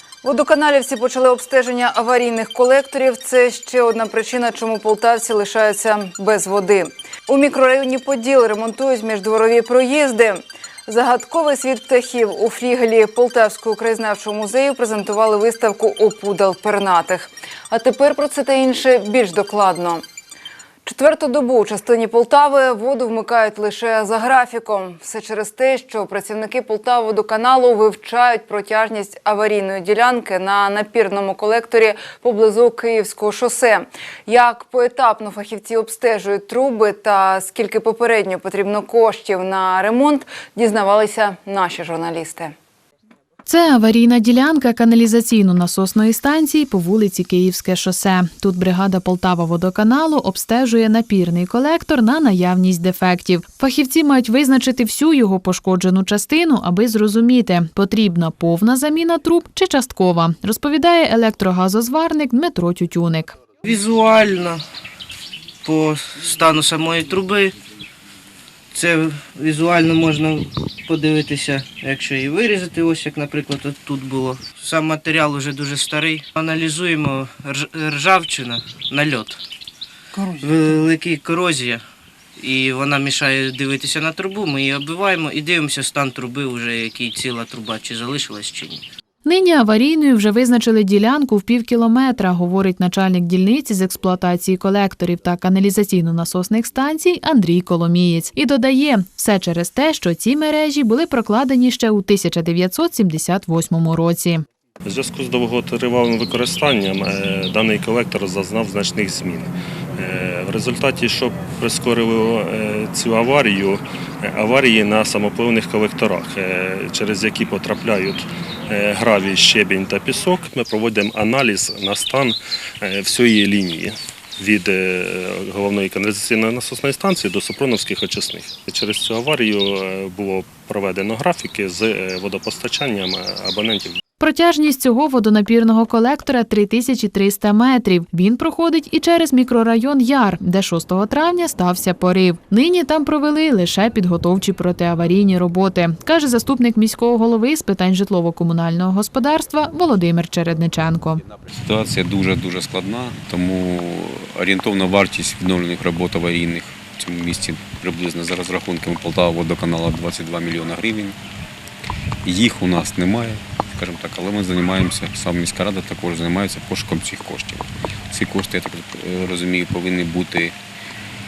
Водоканалівці почали обстеження аварійних колекторів. Це ще одна причина, чому полтавці лишаються без води. У мікрорайоні Поділ ремонтують міждворові проїзди. Загадковий світ птахів у флігелі Полтавського краєзнавчого музею презентували виставку Опудал пернатих. А тепер про це та інше більш докладно. Четверту добу у частині Полтави воду вмикають лише за графіком. Все через те, що працівники Полтаводоканалу вивчають протяжність аварійної ділянки на напірному колекторі поблизу Київського шосе. Як поетапно фахівці обстежують труби та скільки попередньо потрібно коштів на ремонт, дізнавалися наші журналісти. Це аварійна ділянка каналізаційно-насосної станції по вулиці Київське шосе. Тут бригада Полтава водоканалу обстежує напірний колектор на наявність дефектів. Фахівці мають визначити всю його пошкоджену частину, аби зрозуміти, потрібна повна заміна труб чи часткова, розповідає електрогазозварник Дмитро Тютюник. Візуально по стану самої труби. Це візуально можна подивитися, якщо її вирізати, ось як, наприклад, от тут було. Сам матеріал вже дуже старий. Аналізуємо рж- ржавчина, нальот. Велика корозія. І вона мішає дивитися на трубу, ми її оббиваємо і дивимося стан труби, вже який ціла труба, чи залишилась чи ні. Нині аварійною вже визначили ділянку в пів кілометра, говорить начальник дільниці з експлуатації колекторів та каналізаційно-насосних станцій Андрій Коломієць. І додає, все через те, що ці мережі були прокладені ще у 1978 році. У зв'язку з довготривалим використанням е, даний колектор зазнав значних змін. Е, В результаті, що прискорило е, цю аварію, аварії на самопливних колекторах, через які потрапляють гравій, щебінь та пісок, ми проводимо аналіз на стан е, всієї лінії. Від е, головної каналізаційної насосної станції до Сопроновських очисних. Через цю аварію е, було проведено графіки з е, водопостачанням е, абонентів Протяжність цього водонапірного колектора 3300 метрів. Він проходить і через мікрорайон Яр, де 6 травня стався порив. Нині там провели лише підготовчі протиаварійні роботи, каже заступник міського голови з питань житлово-комунального господарства Володимир Чередниченко. Ситуація дуже дуже складна, тому орієнтовна вартість відновлених робот аварійних в цьому місті приблизно за розрахунками Полтава водоканалу 22 мільйони гривень. Їх у нас немає, скажімо так, але ми займаємося, сам міська рада також займається пошуком цих коштів. Ці кошти, я так розумію, повинні бути